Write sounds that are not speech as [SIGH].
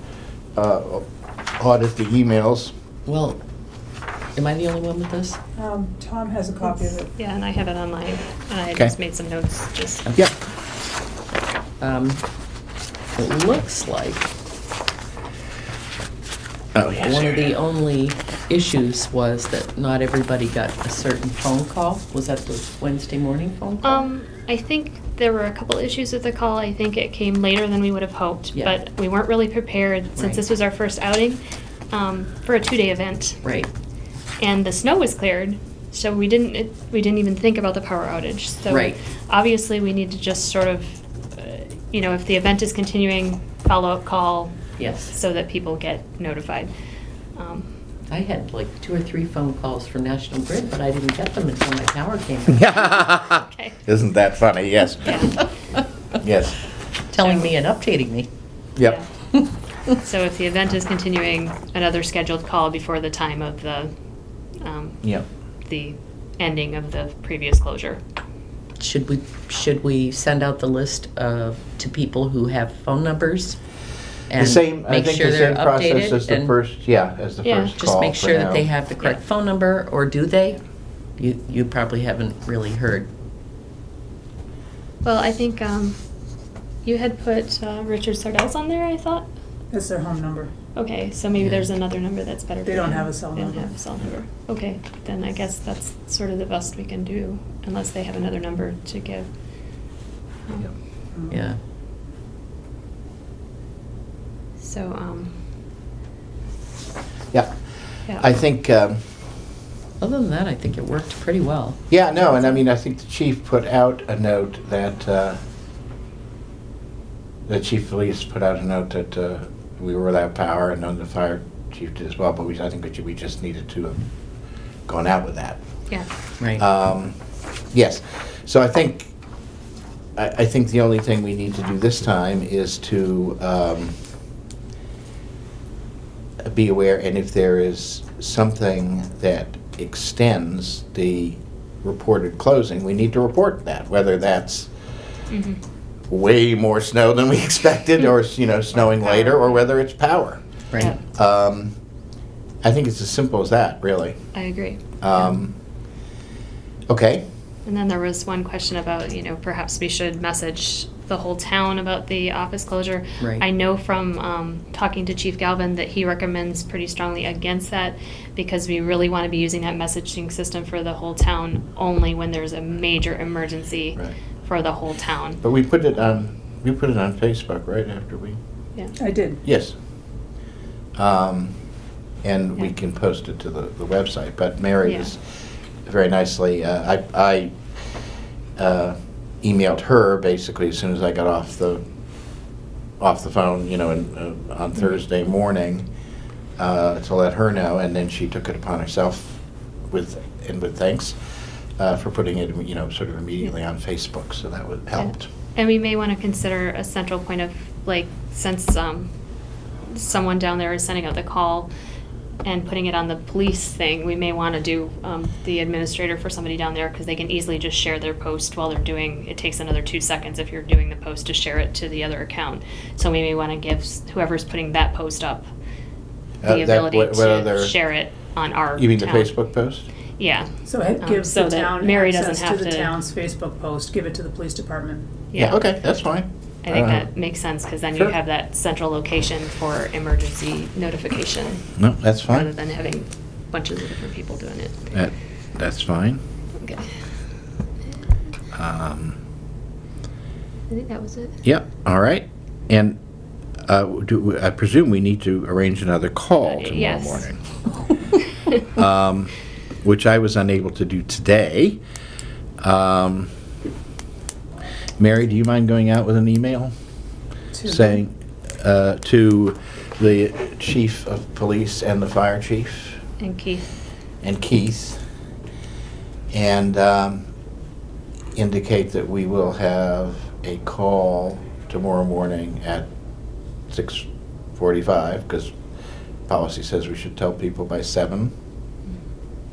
uh, audit the emails. Well, am I the only one with this? Um, Tom has a copy of it. Yeah, and I have it online, and I Okay. just made some notes, just, Yep. Um, It looks like Oh, yes. One here of it is. [LAUGHS] the only issues was that not everybody got a certain phone call. Was that the Wednesday morning phone call? um, I think there were a couple issues with the call, I think it came later than we would have hoped, Yeah. but we weren't really prepared, Right. since this was our first outing, um, for a two-day event. Right. and the snow was cleared, so we didn't it, we didn't even think about the power outage. So Right. obviously, we need to just sort of, uh, you know, if the event is continuing, follow up call Yes. so that people get notified. Um, I had like two or three phone calls from National Grid, but I didn't get them until my [LAUGHS] power came okay. Isn't that funny? [LAUGHS] Yes, Yeah. out. yes. Telling me and updating me. Yep. Yeah. So if the event is continuing, another scheduled call before the time of the um, Yep. the ending of the previous closure. Should we, should we send out the list of, to people who have phone numbers? The and same, I make think sure the they're same process updated as the and first, yeah, as the Yeah, first call. Just make for sure that now. they have the correct Yeah. phone number, or do they? You, you probably haven't really heard. Well, I think um, you had put uh, Richard Sardell's on there. I thought. That's their home number. Okay, so maybe Yeah. there's another number that's better. They for don't them. have a cell They number. don't have a cell number. Okay, then I guess that's sort of the best we can do, unless they have another number to give. Um, Yep. Um, Yeah. So, um, Yeah. yeah. I think, um, Other than that, I think it worked pretty well. yeah, no, and I mean, I think the chief put out a note that, uh, the chief of police put out a note that uh, we were without power, and then the fire chief did as well, but we, I think that we just needed to have gone out with that. Yeah, Right. Um, Yes, so I think, I, I think the only thing we need to do this time is to um, be aware, and if there is something that extends the reported closing, we need to report that, whether that's mhm, way more snow than we [LAUGHS] expected, or, you know, snowing later, or whether it's power. Right. Um, I think it's as simple as that, really. I agree. Uh, Um, Okay, And then there was one question about, you know, perhaps we should message the whole town about the office closure. Right. I know from um, talking to Chief Galvin that he recommends pretty strongly against that because we really want to be using that messaging system for the whole town only when there's a major emergency Right. for the whole town. but we put it on, we put it on Facebook right after we, Yeah. I did. yes. Um, And we Yeah. can post it to the, the website, but Mary Yeah. was very nicely, uh, I, I uh, emailed her basically as soon as I got off the, off the phone, you know, and, uh, on Mm-hmm. Thursday morning uh, to let her know, and then she took it upon herself with, and with thanks uh, for putting it, you know, sort of immediately on Facebook, so that would, helped. And we may want to consider a central point of, like, since um, someone down there is sending out the call and putting it on the police thing, we may want to do um, the administrator for somebody down there because they can easily just share their post while they're doing, it takes another two seconds if you're doing the post to share it to the other account. So we may want to give s- whoever's putting that post up Uh, the that- ability what- what to other- share it on our You mean the town. Facebook post? Yeah, So it Um, gives so the that town Mary doesn't access to have the to- town's Facebook post, give it to the police department. yeah. Okay, that's fine. I think Uh, that makes sense, because then you Sure. have that central location for emergency notification, No, that's rather fine. than having bunches of different people doing it. That, that's fine. Okay, I Um, think that was it. yeah, all right. And, uh, do, I presume we need to arrange another call Uh, Oh, tomorrow yes. morning. [LAUGHS] Um, [LAUGHS] which I was unable to do today. Um, Mary, do you mind going out with an email? to- saying uh, to the chief of police and the fire chief And Keith, and Keith, and um, indicate that we will have a call tomorrow morning at 6:45, because policy says we should tell people by seven.